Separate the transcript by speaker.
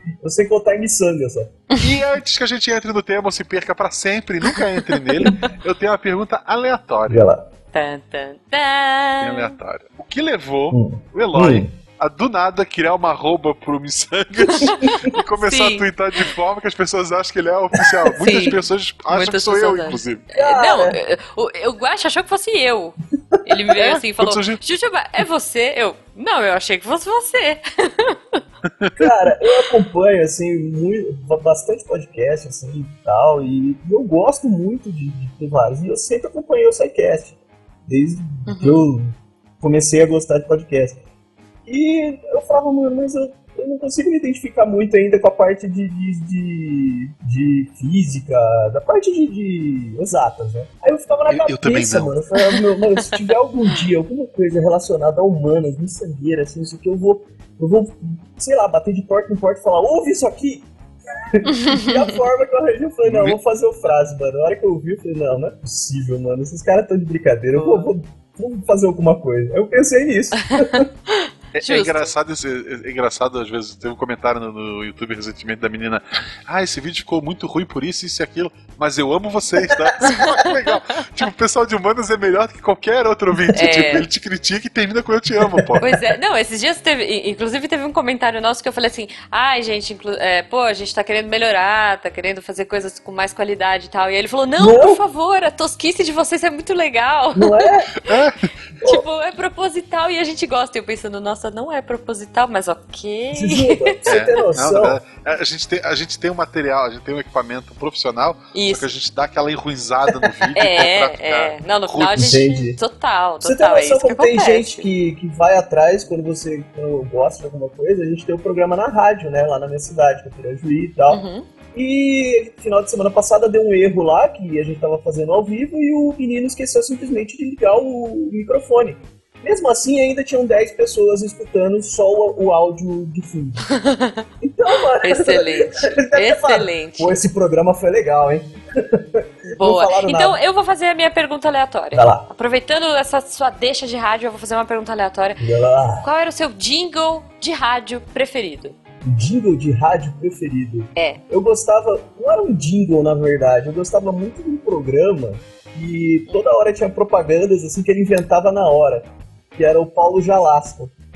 Speaker 1: Eu sei contar em miçanga só.
Speaker 2: E antes que a gente entre no tema ou se perca pra sempre, nunca entre nele, eu tenho uma pergunta aleatória.
Speaker 1: Olha lá.
Speaker 3: Tan, tan,
Speaker 2: Bem
Speaker 3: tan.
Speaker 2: aleatória. O que levou
Speaker 1: Hum.
Speaker 2: o Eloy
Speaker 1: Hum.
Speaker 2: a do nada criar uma arroba pro Missangas e começar
Speaker 3: Sim.
Speaker 2: a twittar de forma que as pessoas acham que ele é oficial. Muitas
Speaker 3: Sim.
Speaker 2: pessoas acham
Speaker 3: Muitas
Speaker 2: que sou
Speaker 3: pessoas
Speaker 2: eu,
Speaker 3: acham.
Speaker 2: inclusive.
Speaker 3: É, Não,
Speaker 1: Cara. É?
Speaker 3: eu- o, o Guacha achou que fosse eu. Ele me veio assim e falou:
Speaker 2: Quando surgiu-
Speaker 3: Jujuba, é você? Eu, não, eu achei que fosse você.
Speaker 1: Cara, eu acompanho, assim, muito, ba- bastante podcast, assim, e tal, e eu gosto muito de, de ter vários, e eu sempre acompanhei o SciCast, desde que eu comecei a gostar de podcast. E eu falava, mano, mas eu, eu não consigo me identificar muito ainda com a parte de, de, de, de física, da parte de, de exatas, né? Aí eu ficava na
Speaker 2: Eu- eu
Speaker 1: cabeça,
Speaker 2: também não.
Speaker 1: mano, eu falava, meu, mano, se tiver algum dia alguma coisa relacionada a humanas, miçangueira, assim, isso que eu vou... Eu vou, sei lá, bater de porta em porta e falar, ouve isso aqui! e a forma que eu arranjei, eu falei, não, eu vou fazer o frase, mano. A hora que eu ouvi, eu falei, não, não é possível, mano. Esses caras estão de brincadeira, eu vou, vou, vou fazer alguma coisa. Eu pensei nisso.
Speaker 2: É,
Speaker 3: Justo.
Speaker 2: é engraçado, esse- é, é engraçado, às vezes, teve um comentário no, no YouTube recentemente da menina. Ah, esse vídeo ficou muito ruim por isso, isso e aquilo, mas eu amo vocês, tá? que legal. Tipo, o pessoal de humanas é melhor que qualquer outro vídeo.
Speaker 3: É.
Speaker 2: Tipo, ele te critica e termina com eu te amo, pô.
Speaker 3: Pois é, não, esses dias teve, i- inclusive teve um comentário nosso que eu falei assim, ai gente, inclu- é, pô, a gente tá querendo melhorar, tá querendo fazer coisas com mais qualidade e tal. E aí ele falou, não,
Speaker 1: Não.
Speaker 3: por favor, a tosquice de vocês é muito legal.
Speaker 1: Não é? Oh.
Speaker 3: tipo, é proposital e a gente gosta. E eu pensando, nossa, não é proposital, mas ok.
Speaker 1: Se Juba, pra você ter
Speaker 2: É,
Speaker 1: noção.
Speaker 2: não, na verdade, a, gente tem, a gente tem um material, a gente tem um equipamento profissional, só que
Speaker 3: Isso.
Speaker 2: a gente dá aquela enruizada no vídeo pra ficar.
Speaker 3: É, é. Não, no final a gente.
Speaker 1: Entendi.
Speaker 3: Total, total.
Speaker 1: Você tem
Speaker 3: é isso
Speaker 1: noção
Speaker 3: que
Speaker 1: como tem
Speaker 3: acontece.
Speaker 1: gente que, que vai atrás quando você quando gosta de alguma coisa? A gente tem um programa na rádio, né? Lá na minha cidade, que eu queria juiz e tal.
Speaker 3: Uhum.
Speaker 1: E final de semana passada deu um erro lá, que a gente tava fazendo ao vivo, e o menino esqueceu simplesmente de ligar o microfone. Mesmo assim, ainda tinham 10 pessoas escutando só o, o áudio de fundo. Então, mano.
Speaker 3: Excelente.
Speaker 1: ele deve ter falado,
Speaker 3: Excelente.
Speaker 1: Pô, esse programa foi legal, hein?
Speaker 3: Boa.
Speaker 1: não falaram
Speaker 3: Então
Speaker 1: nada. Tá.
Speaker 3: eu vou fazer a minha pergunta aleatória.
Speaker 1: Vai lá.
Speaker 3: Aproveitando essa sua deixa de rádio, eu vou fazer uma pergunta aleatória.
Speaker 1: Vai lá.
Speaker 3: Qual era o seu jingle de rádio preferido?
Speaker 1: O jingle de rádio preferido.
Speaker 3: É.
Speaker 1: Eu gostava. Não era um jingle, na verdade. Eu gostava muito de um programa que toda hora tinha propagandas assim que ele inventava na hora. Que era o Paulo Jalasco.